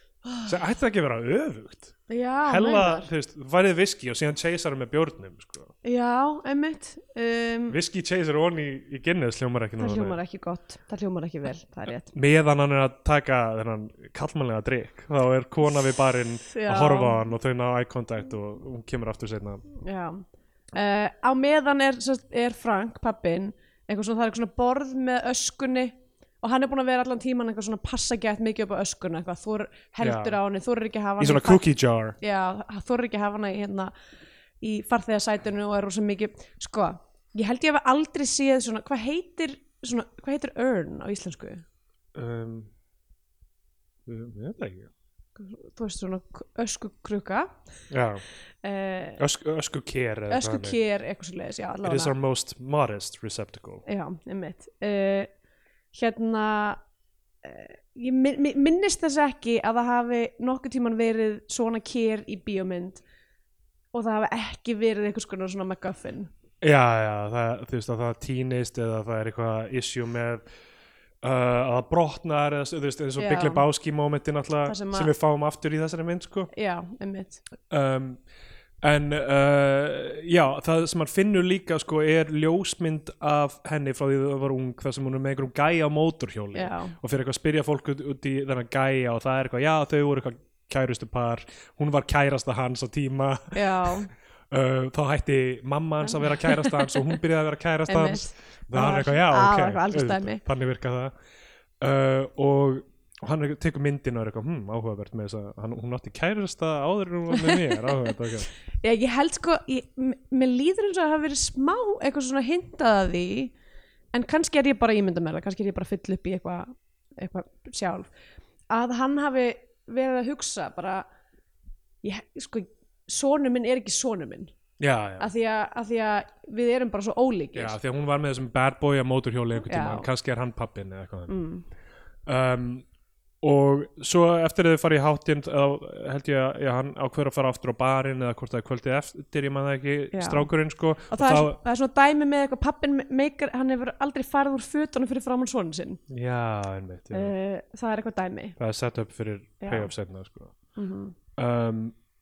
sem ætti ekki að vera öfugt já, hella, meinar. þú veist, þú færið whisky og síðan chaser með bjórnum sko. já, einmitt um, Whiskey Chaser og í, í Guinness hljómar ekki það nógu hljómar vel. ekki gott, það hljómar ekki vel það er rétt meðan hann er að taka þennan kallmannlega drikk þá er kona við barinn Já. að horfa á hann og þau ná eye contact og hún kemur aftur seinna Já. Uh, á meðan er, sem sagt, er Frank, pappin, eitthvað svona, það er eitthvað svona borð með öskunni og hann er búinn að vera allan tíman eitthvað svona passa gett mikið upp á öskuna, eitthvað, þú heldur Já. á henni, þú ekki að hafa í hana svona far- cookie jar Já, þú ekki að hafa hana í, hérna, í farþegasætinu og er rosa mikið, sko, ég held ég hef aldrei séð svona, hvað heitir, svona, hvað heitir urn á íslensku? um, um, ég veit það ekki Þú veist svona öskukrukka, Já, uh, ösku, ösku kér öskukér, eitthvað svo leiðis, já, It allavega. is our most modest receptacle. Já, einmitt. Uh, hérna, uh, ég min- min- minnist þess ekki að það hafi nokkuð tíman verið svona kér í bíómynd og það hafi ekki verið einhvers konar svona MacGuffin. Já, já, það, þú veist að það týnist eða það er eitthvað issue með uh, að það brotnar eða þú veist eins og Já. Big Lebowski momentin alltaf Það sem sem, að- við fáum aftur í þessari mynd sko. Já, einmitt. um, en uh, já, það sem hann finnur líka sko er ljósmynd af henni frá því það var ung þar sem hún er með einhverjum gæja á mótorhjóli Já. og fyrir eitthvað að spyrja fólk út, út í þennan gæja og það er eitthvað, já þau voru eitthvað kærustu par, hún var kærasta hans á tíma Já, uh, þá hætti mamma hans að vera kærast hans og hún byrjaði að vera kærast hans það var eitthvað, já, Það var ok eitthvað alls auðvitað, dæmi. þannig virka það uh, og, og hann er- tekur myndin og er eitthvað, hm, áhugavert með þess að hann, hún átti kærasta áður en hún var með mér áhugavert, ok, ég, ég held sko, ég, m- mér líður eins og að hafa verið smá eitthvað svona hintað að því en kannski er ég bara að ímynda mér það, kannski er ég bara að fylla upp í eitthvað eitthva sjálf að hann hafi verið að hugsa bara ég, sko, sonu minn er ekki sonu minn já, já að því að, að því að við erum bara svo ólíkir Já, því að hún var með þessum bad boy að móturhjóli einhvern tíma, Já. kannski er hann pappin eða eitthvað mm, um, og svo eftir að þau farið í hátinn þá held ég að já, hann ákveður að fara aftur á barinn eða hvort það er kvöldið eftir, ég man það ekki Já. strákurinn sko og það, er, það er svona dæmi með eitthvað pappin meikar, hann hefur aldrei farið úr fötunum fyrir framann sonin sinn já, einmitt, já. uh, það er eitthvað dæmi það er set up fyrir Já. payoff setna sko. mm um,